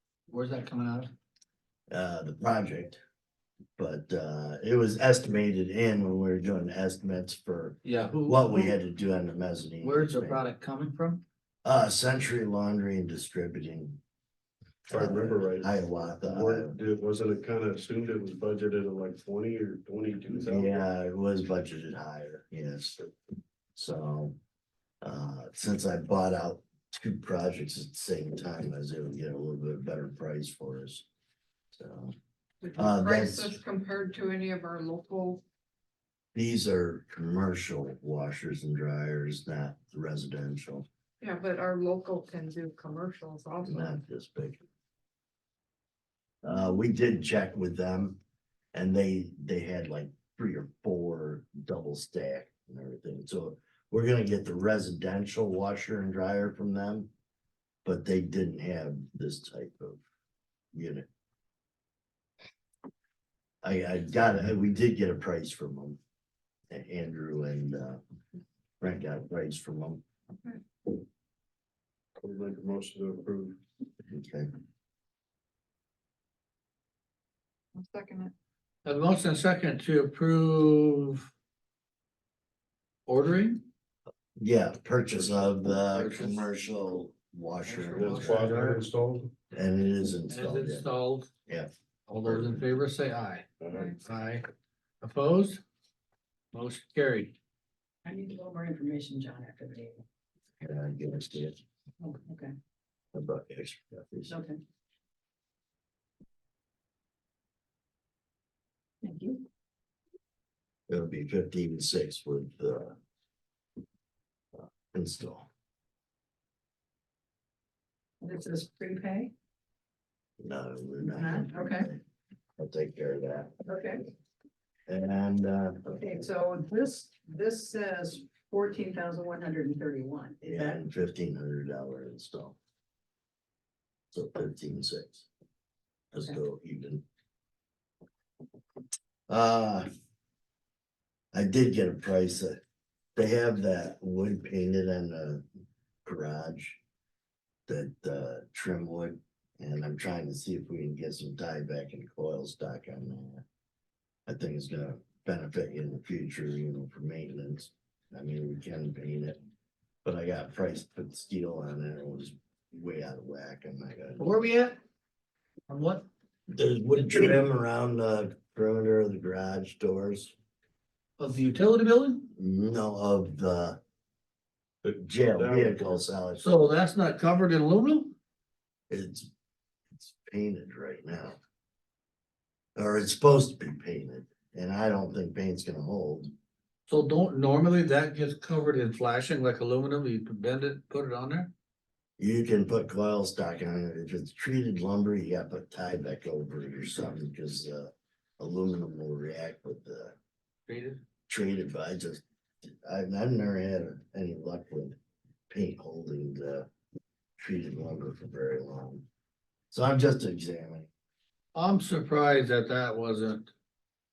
Where's that coming out of? uh, the project. But, uh, it was estimated in when we were doing estimates for Yeah, who? what we who- had to do on the mezzanine. Where's the basement. product coming from? Uh, Century Laundry and Distributing. If I remember right. Hiawatha. Weren't- it- Wasn't it kind of assumed it was budgeted at like twenty or twenty-two thousand? Yeah, it was budgeted higher, yes. So, uh, since I bought out two projects at the same time, I was able to get a little bit better price for us. So Would Uh, you price that's- this compared to any of our local? these are commercial washers and dryers, not residential, Yeah, but our local can do commercials also. not this big. Uh, we did check with them and they, they had like three or four double stack and everything, so. We're gonna get the residential washer and dryer from them, but they didn't have this type of unit. I, I got, it. we did get a price from them. A- Andrew and, uh, Brent got a price from them. Would make a motion to approve. Okay, I'll Second, it. A motion and second to approve. Ordering? yeah, purchase of the Purchase. commercial washer. and That's Commercial dryer. washer. why I installed. And it is As installed, yeah. installed. Yeah. All those in favor say aye. Alright. Aye. Opposed? Motion carried. I need a little more information, John, after the meeting. and I give it to you. Oh, okay, I brought extra copies. okay. Thank you. It'll be fifteen and six with the uh, install. This is prepay, No, we're not. Not? gonna do Okay. that. I'll take care of that. okay, And, uh, okay, so this, this says fourteen thousand one hundred and thirty-one, is that, and fifteen hundred dollar install. So fifteen six. Let's Okay. go even. Uh. I did get a price that, they have that wood painted on the garage. That, uh, trim wood, and I'm trying to see if we can get some tie back and coil stock on that. I think it's gonna benefit in the future, you know, for maintenance. I mean, we can paint it. But I got priced, put the steel on it, it was way out of whack, and I got, Where we at? On what? there's wood trim around the perimeter of the garage doors. Of the utility building? No, of the The- jail Down. vehicle salvage, So that's not covered in aluminum? it's, it's painted right now. Or it's supposed to be painted, and I don't think paint's gonna hold, So don't normally that gets covered in flashing like aluminum? You can bend it, put it on there? you can put coil stock on it, if it's treated lumber, you gotta put Tyvek over it or something, cause uh. Aluminum will react with the Treated? traded, but I just, I've, I've never had any luck with paint holding the treated lumber for very long. So I'm just examining. I'm surprised that that wasn't